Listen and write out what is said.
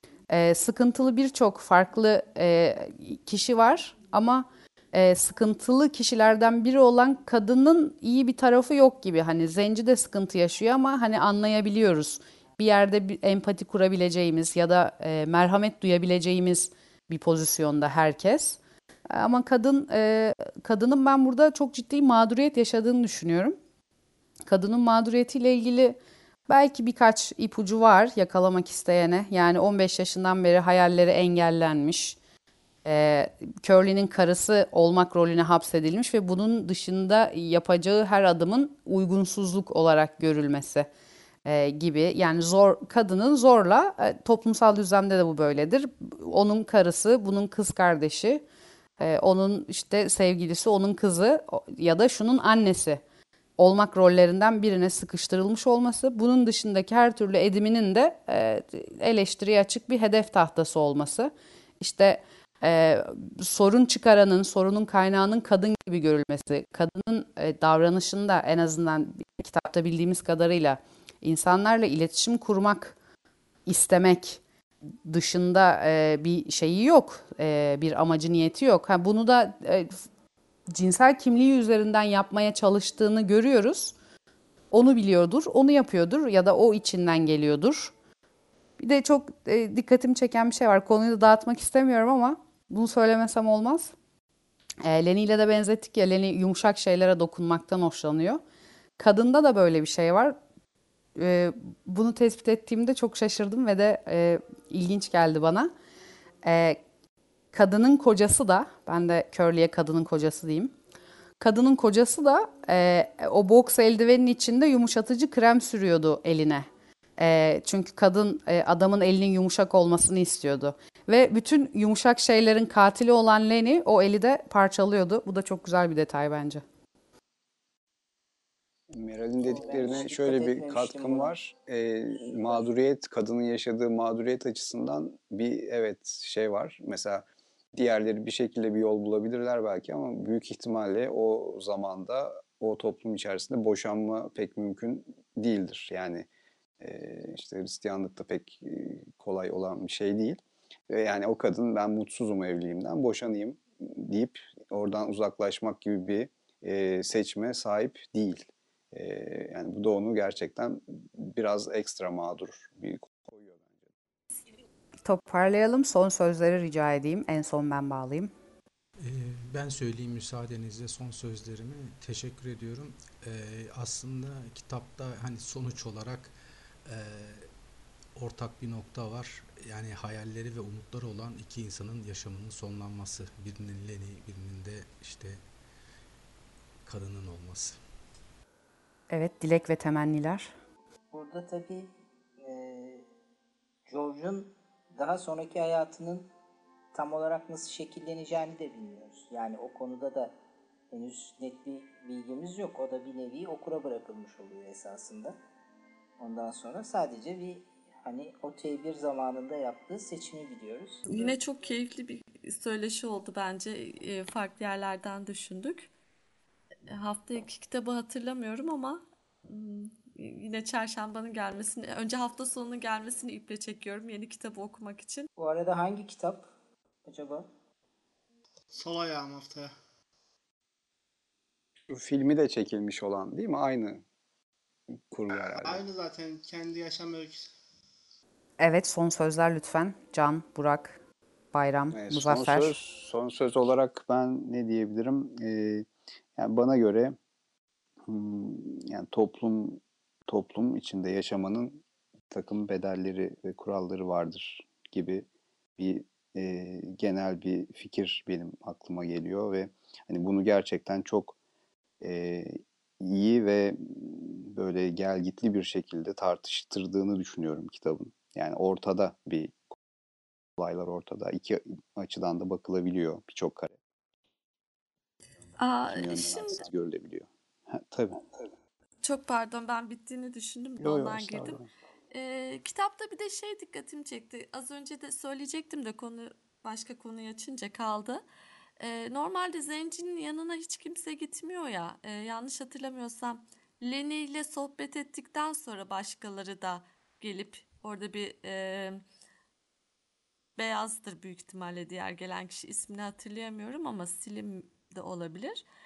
E, sıkıntılı birçok farklı e, kişi var ama e, sıkıntılı kişilerden biri olan kadının iyi bir tarafı yok gibi. Hani zenci de sıkıntı yaşıyor ama hani anlayabiliyoruz. Bir yerde bir empati kurabileceğimiz ya da e, merhamet duyabileceğimiz bir pozisyonda herkes. Ama kadın e, kadının ben burada çok ciddi mağduriyet yaşadığını düşünüyorum. Kadının mağduriyetiyle ilgili belki birkaç ipucu var yakalamak isteyene. Yani 15 yaşından beri hayalleri engellenmiş e, Curly'nin karısı olmak rolüne hapsedilmiş ve bunun dışında yapacağı her adımın uygunsuzluk olarak görülmesi e, gibi. Yani zor kadının zorla e, toplumsal düzlemde de bu böyledir. Onun karısı, bunun kız kardeşi, e, onun işte sevgilisi, onun kızı ya da şunun annesi olmak rollerinden birine sıkıştırılmış olması, bunun dışındaki her türlü ediminin de e, eleştiriye açık bir hedef tahtası olması. İşte e, sorun çıkaranın, sorunun kaynağının kadın gibi görülmesi, kadının e, davranışında en azından kitapta bildiğimiz kadarıyla insanlarla iletişim kurmak istemek dışında e, bir şeyi yok, e, bir amacı niyeti yok. Ha, bunu da e, cinsel kimliği üzerinden yapmaya çalıştığını görüyoruz. Onu biliyordur, onu yapıyordur ya da o içinden geliyordur. Bir de çok e, dikkatimi çeken bir şey var. Konuyu da dağıtmak istemiyorum ama bunu söylemesem olmaz. E, Lenny ile de benzettik ya, Lenny yumuşak şeylere dokunmaktan hoşlanıyor. Kadında da böyle bir şey var. E, bunu tespit ettiğimde çok şaşırdım ve de e, ilginç geldi bana. E, kadının kocası da, ben de Curly'e kadının kocası diyeyim. Kadının kocası da e, o boks eldivenin içinde yumuşatıcı krem sürüyordu eline. E, çünkü kadın e, adamın elinin yumuşak olmasını istiyordu. Ve bütün yumuşak şeylerin katili olan Lenny o eli de parçalıyordu. Bu da çok güzel bir detay bence. Meral'in dediklerine şöyle bir katkım buna. var. Ee, mağduriyet, kadının yaşadığı mağduriyet açısından bir evet şey var. Mesela diğerleri bir şekilde bir yol bulabilirler belki ama büyük ihtimalle o zamanda o toplum içerisinde boşanma pek mümkün değildir. Yani e, işte Hristiyanlıkta pek e, kolay olan bir şey değil. Ve yani o kadın ben mutsuzum evliliğimden boşanayım deyip oradan uzaklaşmak gibi bir e, seçme sahip değil. E, yani bu da onu gerçekten biraz ekstra mağdur bir koyuyor bence. Toparlayalım. Son sözleri rica edeyim. En son ben bağlayayım. Ben söyleyeyim müsaadenizle son sözlerimi. Teşekkür ediyorum. Ee, aslında kitapta hani sonuç olarak e, ortak bir nokta var. Yani hayalleri ve umutları olan iki insanın yaşamının sonlanması. Birinin Lenny, birinin de işte kadının olması. Evet, dilek ve temenniler. Burada tabii e, George'un daha sonraki hayatının tam olarak nasıl şekilleneceğini de bilmiyoruz. Yani o konuda da henüz net bir bilgimiz yok. O da bir nevi okura bırakılmış oluyor esasında. Ondan sonra sadece bir hani o T1 zamanında yaptığı seçimi biliyoruz. Yine çok keyifli bir söyleşi oldu bence. E, Farklı yerlerden düşündük. Haftaki kitabı hatırlamıyorum ama yine çarşambanın gelmesini, önce hafta sonunun gelmesini iple çekiyorum yeni kitabı okumak için. Bu arada hangi kitap acaba? Sol ayağım haftaya. Filmi de çekilmiş olan değil mi? Aynı kurgu herhalde. Aynı zaten kendi yaşam öyküsü. Evet, son sözler lütfen. Can, Burak, Bayram, Evet, son Muzaffer. söz, son söz olarak ben ne diyebilirim? Ee, yani bana göre hmm, yani toplum toplum içinde yaşamanın takım bedelleri ve kuralları vardır gibi bir e, genel bir fikir benim aklıma geliyor ve hani bunu gerçekten çok e, iyi ve böyle gelgitli bir şekilde tartıştırdığını düşünüyorum kitabın. Yani ortada bir olaylar ortada. İki açıdan da bakılabiliyor birçok kare. Aa, şimdi görülebiliyor. Ha, tabii. çok pardon ben bittiğini düşündüm de Yo, yo, ondan girdim. estağfurullah. Ee, kitapta bir de şey dikkatimi çekti. Az önce de söyleyecektim de konu başka konuyu açınca kaldı. Ee, normalde zencinin yanına hiç kimse gitmiyor ya. Ee, yanlış hatırlamıyorsam Lenny ile sohbet ettikten sonra başkaları da gelip orada bir e, beyazdır büyük ihtimalle diğer gelen kişi ismini hatırlayamıyorum ama Slim de olabilir.